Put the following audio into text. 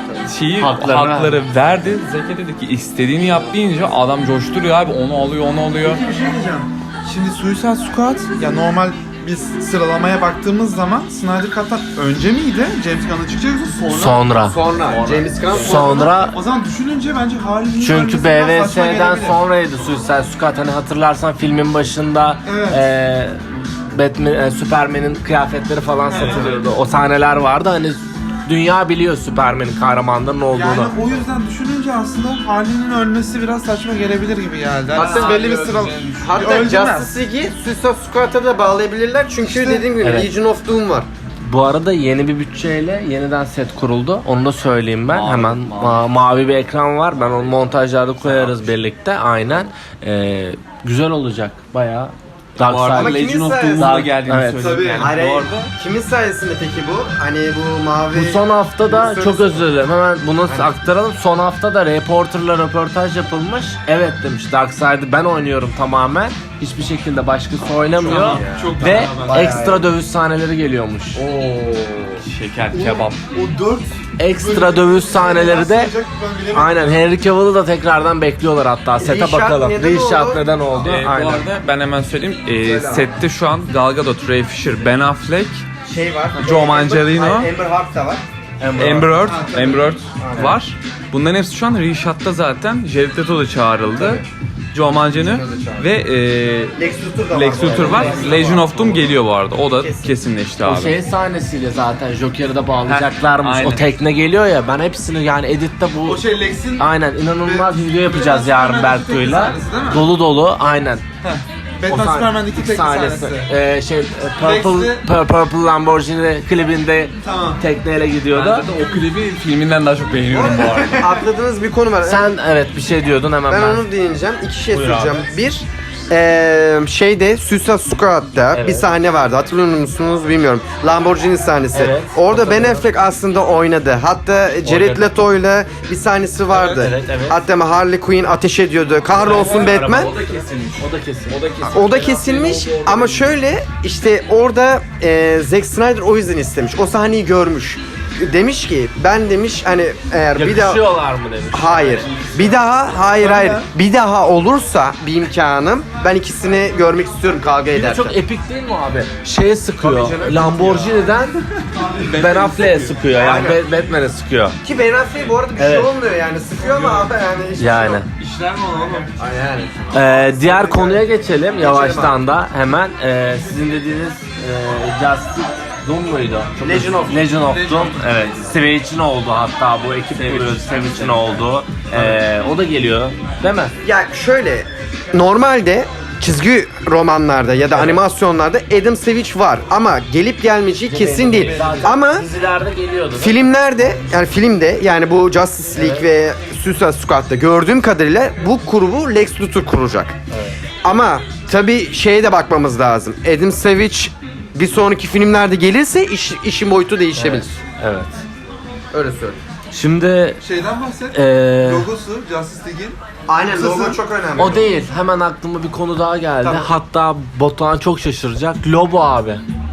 şeyi Haklarını hakları verdi. Zack'e dedi ki istediğini yap deyince adam coşturuyor abi onu alıyor onu alıyor. Bir şey diyeceğim. Şimdi Suicide Squad ya normal biz sıralamaya baktığımız zaman Snyder Cut'tan önce miydi? James Gunn'ın çıkacağı yoksa sonra? Sonra. Sonra James Gunn Sonra O zaman düşününce bence Harley'nin çünkü BVS'den sonraydı Suicide Squad. Hani hatırlarsan filmin başında Evet. eee Batman, e, Superman'in kıyafetleri falan satılıyordu. O sahneler vardı. Hani dünya biliyor Superman'in kahramanların olduğunu. Yani o yüzden düşününce aslında Harley'nin ölmesi biraz saçma gelebilir gibi geldi. Hani Hatta belli bir sıra... Hatta. Justice League'i Suicide Squad'a da bağlayabilirler çünkü İşte- dediğim gibi Evet. Legion of Doom var. Bu arada yeni bir bütçeyle yeniden set kuruldu. Onu da söyleyeyim ben. Mavi, Hemen mavi. ma- mavi bir ekran var. Ben onu montajlarda koyarız birlikte. Aynen. Ee, güzel olacak. Bayağı. Dark Ama Side. kimin Legend of sayesinde? Doom'da geldiğini Evet. söyleyeyim. Tabii. Yani Hayır, bu hayır. arada kimin sayesinde peki bu? Hani bu mavi... Bu son haftada Bunu çok özür dilerim. Hemen bunu aktaralım. Son haftada reporterla röportaj yapılmış. Evet demiş Darkseid'i ben oynuyorum tamamen. Hiçbir şekilde başkası oynamıyor. Çok Ve Bayağı ekstra dövüş sahneleri geliyormuş. şeker kebap. O dört Ekstra dövüş sahneleri de Aynen Henry Cavill'ı da tekrardan bekliyorlar hatta. Sete bakalım. neden oldu? neden oldu? Ee, bu Aynen. arada ben hemen söyleyeyim. Ee, sette şu an Gal Gadot, Ray Fisher, Ben Affleck, şey var. Joe Manganiello. Hayır, Amber Heard da var. Amber Heard, Amber Heard var. Bunların hepsi şu an Reshot'ta zaten. Jared Leto da çağrıldı. Joe Manganiello ve e, Lex Luthor da var. Lex bu Luthor var. Legion of Doom geliyor bu arada. O da Kesin. kesinleşti O abi. şey sahnesiyle zaten Joker'i de bağlayacaklarmış. Heh, o aynen. tekne geliyor ya ben hepsini yani editte bu O şey Lex'in Aynen inanılmaz Ve- video yapacağız yarın sahnesi değil mi? Dolu dolu aynen. Batman sahne- Superman'deki tekne sahnesi. Ee, şey e, Purple, Pur- Purple Lamborghini klibinde Tamam. tekneyle Ben gidiyordu. zaten o klibi filminden daha çok beğeniyorum bu arada. Atladığınız bir konu var. Sen evet bir şey diyordun hemen Ben ben. onu değineceğim. İki şey Buyur söyleyeceğim. Bir, eee şeyde Suicide Squad'da Evet. bir sahne vardı. Hatırlıyor musunuz bilmiyorum. Lamborghini sahnesi. Evet, Orada Ben hatırlıyorum. Affleck aslında oynadı. Hatta Jared Oynadı. Leto'yla bir sahnesi vardı. Evet, evet, evet. Hatta Harley Quinn ateş ediyordu. Kahrolsun Batman. O da kesilmiş. O da kesilmiş. O da kesilmiş. O da kesilmiş ama şöyle işte orada e, Zack Snyder o yüzden istemiş. O sahneyi görmüş. Demiş ki ben demiş hani eğer bir daha Yakışıyorlar mı demiş. Hayır. Bir daha hayır hayır. Bir daha olursa bir imkanım ben ikisini görmek istiyorum kavga Bir de ederken. çok epik değil mi abi? Şeye sıkıyor. Lamborghini'den Ben Affleck'e sıkıyor yani Aynen. Ba- Batman'e sıkıyor. Ki Ben Affleck bu arada bir şey Evet. olmuyor yani sıkıyor ama abi yani hiçbir Yani. şey yok. İşler mi oğlum? Ay Yani. Ee, diğer konuya geçelim yavaştan da hemen. Ee, sizin dediğiniz e, Justice Doom muydu? Çok Legion of- Legion of Doom. Evet. Savage'in oldu hatta bu ekip kuruyor. Savage'in oldu. Ee, o da geliyor. Değil mi? Ya şöyle normalde çizgi romanlarda ya da animasyonlarda Adam Savage var ama gelip gelmeyeceği kesin değil. Zaten Ama dizilerde geliyordu. değil mi? Filmlerde yani filmde yani bu Justice League ve Suicide Squad'da gördüğüm kadarıyla bu grubu Lex Luthor kuracak. Ama tabi şeye de bakmamız lazım. Adam Savage bir sonraki filmlerde gelirse iş, işin boyutu değişebilir. Evet. Öyle söyleyeyim. Şimdi Şeyden bahset. ee, Logosu Justice League'in. Aynen Kısası- logo çok önemli. o değil. Hemen aklıma bir konu daha geldi. Tamam. Hatta Batuhan çok şaşıracak. Lobo abi.